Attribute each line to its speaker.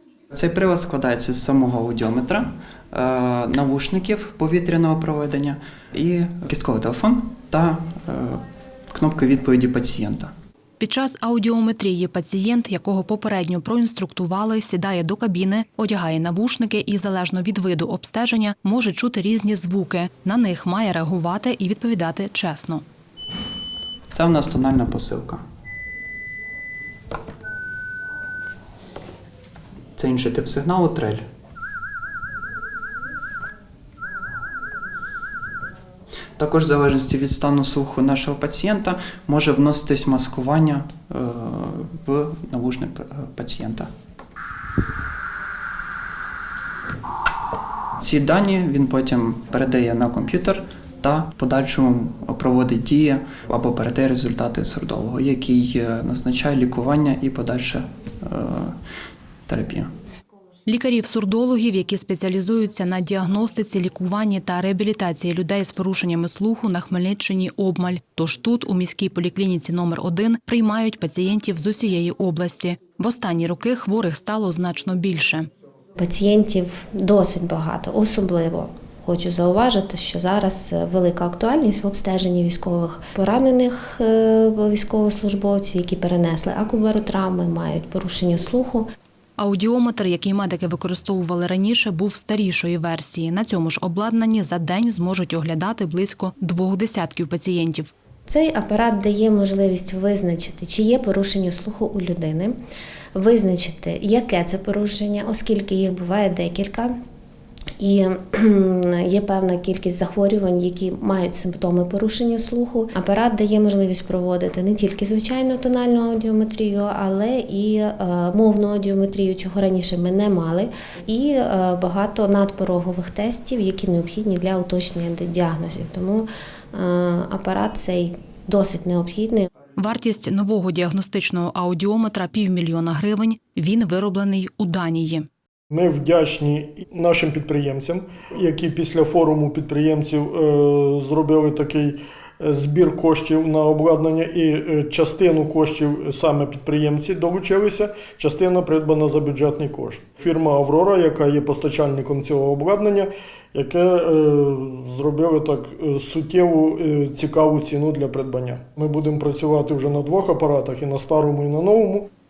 Speaker 1: Цей прилад складається з самого аудіометра, е, навушників повітряного проведення і кістковий телефон та е, кнопки відповіді пацієнта.
Speaker 2: Під час аудіометрії пацієнт, якого попередньо проінструктували, сідає до кабіни, одягає навушники і, залежно від виду обстеження, може чути різні звуки. На них має реагувати і відповідати чесно.
Speaker 1: Це у нас тональна посилка. Це інший тип сигналу трель. Також, в залежності від стану слуху нашого пацієнта, може вноситись маскування е, в навушник е, пацієнта. Ці дані він потім передає на комп'ютер та в подальшому проводить дії або передає результати сурдологу, який е, назначає лікування і подальше терапію.
Speaker 2: Лікарів-сурдологів, які спеціалізуються на діагностиці, лікуванні та реабілітації людей з порушеннями слуху на Хмельниччині обмаль. Тож тут, у міській поліклініці номер 1 приймають пацієнтів з усієї області. В останні роки хворих стало значно більше.
Speaker 3: Пацієнтів досить багато, особливо. Хочу зауважити, що зараз е, велика актуальність в обстеженні військових поранених е, військовослужбовців, які перенесли акубаротравми, мають порушення слуху.
Speaker 2: Аудіометр, який медики використовували раніше, був старішої версії. На цьому ж обладнанні за день зможуть оглядати близько двох десятків пацієнтів.
Speaker 3: Цей апарат дає можливість визначити, чи є порушення слуху у людини, визначити, яке це порушення, оскільки їх буває декілька. І є певна кількість захворювань, які мають симптоми порушення слуху. Апарат дає можливість проводити не тільки звичайну тональну аудіометрію, але і е, мовну аудіометрію, чого раніше ми не мали, і е, багато надпорогових тестів, які необхідні для уточнення діагнозів. Тому е, апарат цей досить необхідний.
Speaker 2: Вартість нового діагностичного аудіометра півмільйона гривень. Він вироблений у Данії.
Speaker 4: Ми вдячні нашим підприємцям, які після форуму підприємців е, зробили такий е, збір коштів на обладнання, і е, частину коштів саме підприємці долучилися, частина придбана за бюджетний кошт. Фірма Аврора, яка є постачальником цього обладнання, яке зробили так суттєву цікаву ціну для придбання. Ми будемо працювати вже на двох апаратах і на старому, і на новому.